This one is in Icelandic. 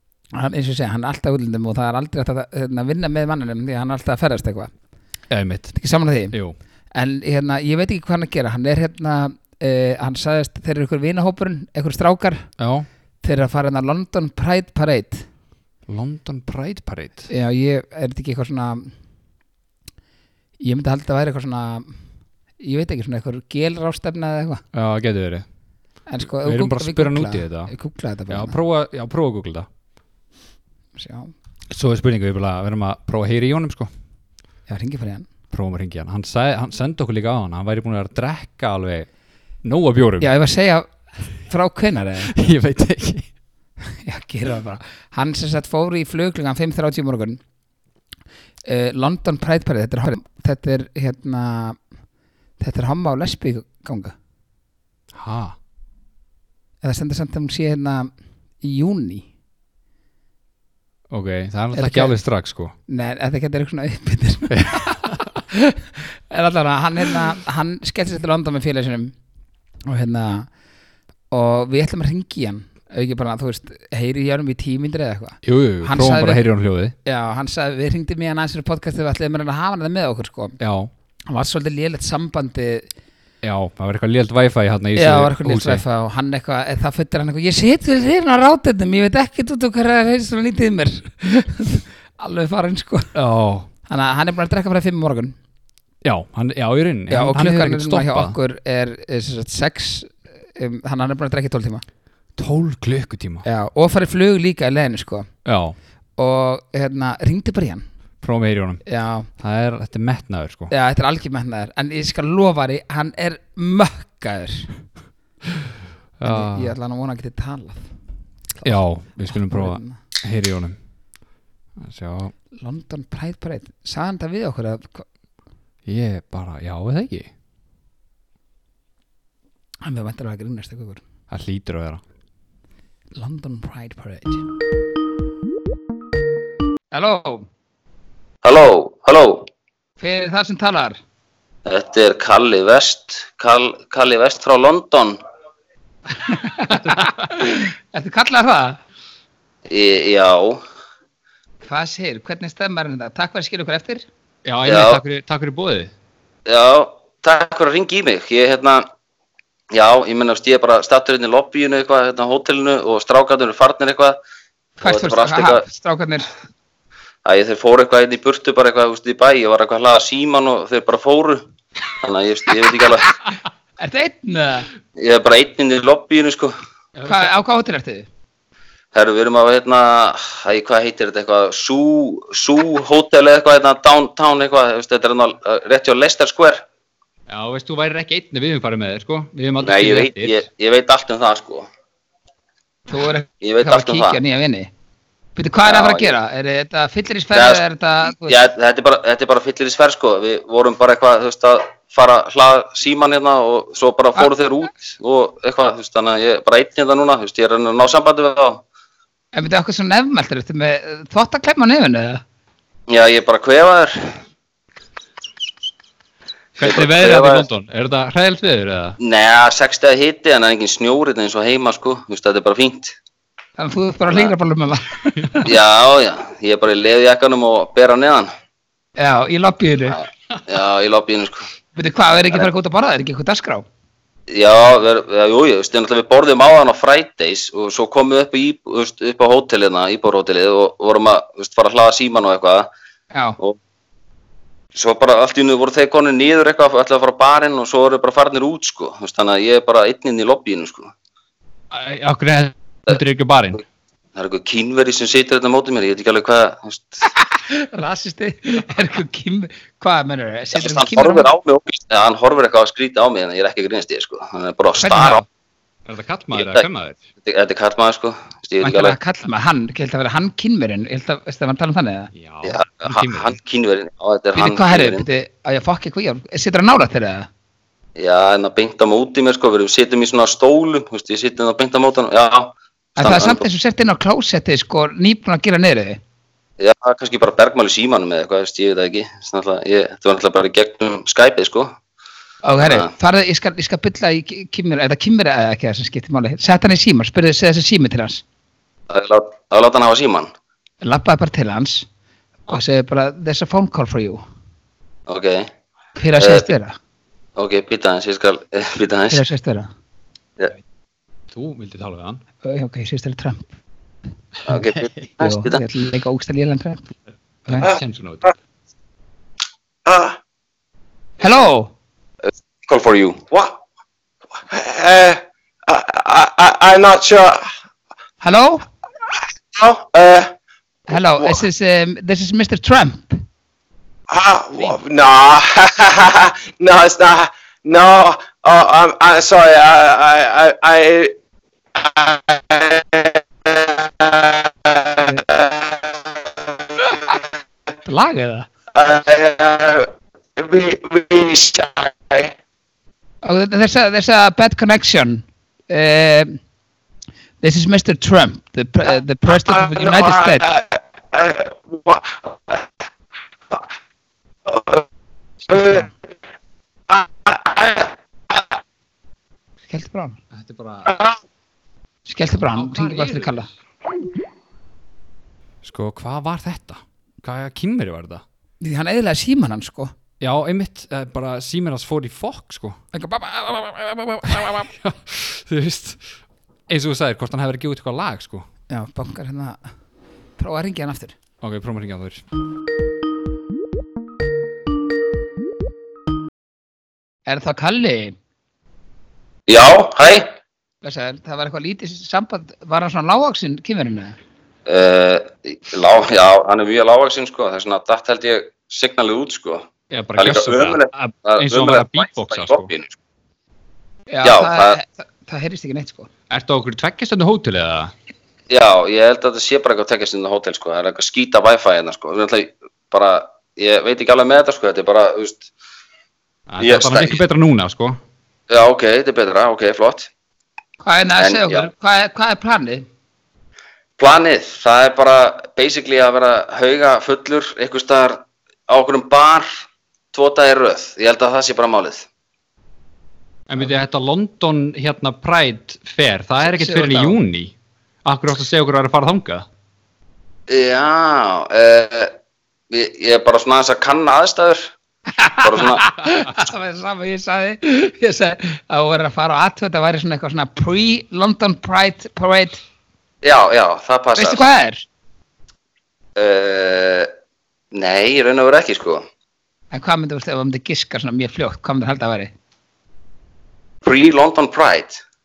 hann, eins og ég segi, hann er alltaf útlundum og það er aldrei hægt að hérna, vinna með manninum því að hann er alltaf að ferðast eitthvað Þetta Eða mitt er ekki saman að því Jú, en hérna, ég veit ekki hvað hann er að gera hann er hérna, uh, hann sagðist þeir eru ykkur vinahópurinn, ykkur strákar já þeir eru að fara hérna London Pride Parade London Pride Parade já, ég er þetta ekki eitthvað svona ég myndi halda að væri eitthvað svona ég veit ekki svona eitthvað gelrástefna eða eitthvað Já, getur verið en sko, Við erum bara að spyrja hann út í þetta. ég googla þetta Já, bara hérna. prófa, já, prófa að googla það já, Svo er spurningu, við bara verðum að prófa að heyra í honum sko já, ringi fyrir hann Prófum að ringi hann Hann, sag, hann sendi okkur líka á hann Hann væri búin að vera að drekka alveg Nóa bjórum já, ég var að segja frá hvenar eða Ég veit ekki Já, gera það bara Hann sem sagt fór í fluglingan 5.30 í morgun uh, London Pride Parade Þetta er, hor- þetta er hérna Þetta er homma og lesbí ganga Ha? Eða stendur samt að hún sé hérna í júni Ok, það er Er alltaf ekki ekki- alveg strax sko Nei, þetta getur eitthvað svona uppbyttir En allavega, hann, hérna, hann skellt sér til London með félagsynum og hérna og við ætlum að ringi hann ef ekki bara, þú veist, heyri ég hann í tímindri eða eitthvað Jú, jú, Hann prófum bara sagði- að heyra hún hljóði já, hann sagði, við ringdi mig hann aðeins fyrir podcastið við ætlum að reyna að hafa hann það með okkur sko Já, hann var svolítið lélegt sambandi já, það var eitthvað lélt wifi hérna í já, þessu var eitthvað lítið húsi. svæfa og hann eitthvað, eða það föttir hann eitthvað ég seti þér hérna á rátetnum, ég veit ekkert út og hverja það er svona lítið í mér alveg farinn sko Já, hann, hann er búin að drekka frá fimm í morgun já, hann, já, í rauninni já, Hann- og hann hefur klukkan ekkert núna hjá stoppað. okkur er, er sem sagt, sex um, hann, hann er búin að drekka í 12 tíma 12 klukkutíma já, og farið flug líka í leiðinu sko Já, og hérna, ringdi bara í hann prófum að heyra hún já, Það er, þetta er metnaður sko já þetta er algjörmennæður en ég skal lofa þér, hann er mökkaður En ég, ég Já, ætla hann að vona að geti talað já við skulum prófa Hérna, að heyra í honum Sjá, London Pride Parade, sagði hann það við okkur að, hva- ég bara, já, eða ekki hann við vantar að grínast eitthvað ykkur. Það hlýtur að vera London Pride Parade Halló, Halló, halló, hver er það sem talar? þetta er Kalli Vest, Kall, Kalli Vest frá London. Ertu kallar það? Í, já, Hvað segir, hvernig stemmar þetta? Takk fyrir að skilja okkur eftir Já, einmitt, Já. takk fyrir, takk fyrir bóðið já, takk fyrir að ringa í mig. Ég, hérna, já, ég menna, ég er bara stattur hérna í lobbyinu eitthvað, hérna á hótelinu og strákarnir eru farnir eitthvað. Og Hvert þetta er fórst bara allt það? eitthvað- Strákarnir Æ, þeir fóru eitthvað hérna í burtu, bara eitthvað, þú veist, í bæ, ég var eitthvað að hlaða síman og þeir bara fóru. Þannig að ég, ég veit ekki alveg, Ertu einn? eða? ég er bara einn inn í lobbyinu, sko. Hvað, á hvað hótel ertu? Herru, við erum á hérna, æ, hvað heitir þetta eitthvað, Sú, Sú Hotel eða eitthvað, hérna, Downtown eitthvað, þú veist, þetta er hérna uh, rétt hjá Leicester Square. Já, veist, þú værir ekki einn við höfum farið með þér, sko Við höfum Nei, ég veit, ég, ég veit allt um það, sko. Þú er Ég veit eitthvað að allt um kíkja það. nýja vini Býttu, hvað er það að fara að Já, ég- gera? Er þetta fyllirísferð? Já, sko- Er þetta, þú Já, veist, þetta er bara, þetta er bara fyllir í sver, sko. Við vorum bara eitthvað, þú veist, að fara að hlaða síman hérna og svo Ah. bara fóru þeir út og eitthvað, þú veist, þannig að ég er bara einn hérna núna, þú veist, ég er að reyna að ná sambandi við þá. en býttu okkur svona nefnmælt Ertu með þvottaklemma á nefnu? eða? Já, ég er bara kvefaður. Hvernig Ég bara- er veðrið ég þetta í var- London? Er þetta hræðilegt veður eða? Nei, 6 stegi hitti en það er engin snjórið eins og heima, sko. Þú veist, þetta er bara fínt. Þannig að þú ert bara að hlýra bólum með það Já, já, ég er bara í leðjakkanum og bera neðan. Já, í lobbyinu Já, í lobbyinu sko. Býttu, hvað, er ekki bara gótt að borða? Er ekki eitthvað dagskrá? Já, við, já, jú, ég veist, náttúrulega við borðum á hann á Fridays og svo komum við upp, í, íb- þú veist, upp á hótelina, íbórhótelið og vorum að þú veist, fara að hlaða síman og eitthvað. Já, Og svo bara allt í nú voru þeir konir niður eitthvað, ætlaði að fara á barinn og svo eru bara farnir út sko. Þú Veist, þannig að ég er bara einn inn í lobbyinu sko. Æ, Okkur er þetta ekki á barinn Það er eitthvað kínveri sem situr þetta mótið mér, ég veit ekki alveg hvað, þú veist, rasisti Er eitthvað kým Hvað, mennur, setur hann kýmur horfir á mig, og- ja, hann horfir eitthvað að skrýta á mig, en ég er ekki að grínast í þér sko, hann er bara að stara á Er þetta kallmaður Ég- eða kvemaður? Þetta þetta er karlmaður sko, Þú veist, ég veit ekki Mæntalega alveg, að kalla maður hann, ég held að vera hann kynverinn, ég held að, veistu að maður tala um þannig eða? Já, um Já, hann hann, kemur. hann kínverinn, já þetta er Býtu, hann hvað herrið, kínverinn. býtu, að ég fokk eitthvað í hann, situr hann nála þeirra eða? Já, en það beint á móti mér sko, við erum sittum í svona stólum, þú veist, ég sittum það beint á mótan, já. En það er samt eins og sett inn á klósetti, sko, nýbúin að gera niður þið. Já, kannski bara bergmáli símanum eða eitthvað, þú veist, ég veit það ekki, Þess að náttúrulega- ég- þetta var náttúrulega bara í gegnum Skype sko. Og herri, Ha. farðu, ég skal, ég skal bylla í kymur, er það kymur eða ekki það sem skiptir máli? Sett hann í símar, spurði þessi þessi sími til hans. Að láta, að láta hann hafa síman, Lappaði bara til hans og segi bara, there's a phone call for you. ok, Hver að Eh, segist vera? ok, býta hans, ég skal, býta Hver hans. að segist vera? Þú vildi tala við hann Ö, Ok, segist vera Trump. Ok, býta Jó, hans, ég býta ætla að leika ógsta lélan Trump. Ok. Það kemst svona út Ah, Hello! Call for you. What? Uh, I, I, I, I'm not sure. Hello? How? Uh, Hello, Wha- this is, um, this is Mr. Trump. how? No, no, it's not. No. Oh, I'm, I'm sorry. I, I, I, I. Lagið það? Uh, really, really shy. Oh, there's a there's a bad connection. Um, this is Mr. Trump, the pre- uh, the president of the United Ah. States. Uh, what? É. Eh. Ah, Uh, I, I, Skelti brann Þetta er bara Skelti brann, Hvar hringi bara eru til Kalla Sko, hvað var þetta? Hvað kýmveri var þetta? Því hann eðlaði síman hann sko Já, einmitt, eh, bara Sýmeras fór í fokk, sko Já, Þú veist Eins og þú sagðir, hvort hann hefur ekki út eitthvað lag, sko bankar hérna Prófa að ringja hann aftur Ok, prófum að ringja á þér Er það Kalli? Já, hæ Blessaður, Það var eitthvað lítið samband Var hann svona lágvaksinn kýmurinn eða? uh, lá, Já, hann er mjög lágvaksinn sko Þess vegna datt held ég signalið út sko Já, Það er líka gjörsamlega. ömurlegt. Að- Það er Eins og hann var að ömurlegt í beatboxa, sko lobbíinu, sko. Já, Já, það, það, það- það, heyrist ekki neitt sko Ertu á okkur tveggjastöndu hótel eða? Já, ég held að þetta sé bara eitthvað tekjast inn á hótel sko Það er eitthvað skýta wifi hérna sko Við erum alltaf bara, Ég veit ekki alveg með þetta sko Þetta er bara, þú veist Það Ég er bara stæ- miklu betra núna, sko Já, ok, þetta er betra, ok, flott Hvað er, En, næ, okkur, já. hvað er, hvað er planið? Planið, það er bara basically að vera hauga fullur einhver staðar á okkurum bar tvo dagir röð, ég held að það sé bara málið. En við þetta London hérna Pride Fair, það er ekkert Sjöunda fyrir í á. júni Akkur átt að segja okkur að vera að fara þangað Já, eh, ég, ég er bara svona aðeins að kanna aðstæður, bara svona, það var sama ég sagði ég sagði að þú verður að fara á aðtöð þetta væri svona eitthvað svona pre-London Pride Parade já, já, það passar. veistu hvað það er? Eh, nei, ég raun og veru ekki, sko. en hvað myndir þú veist ef þú myndir giska svona mjög fljótt hvað myndir halda að væri? Pre-London Pride.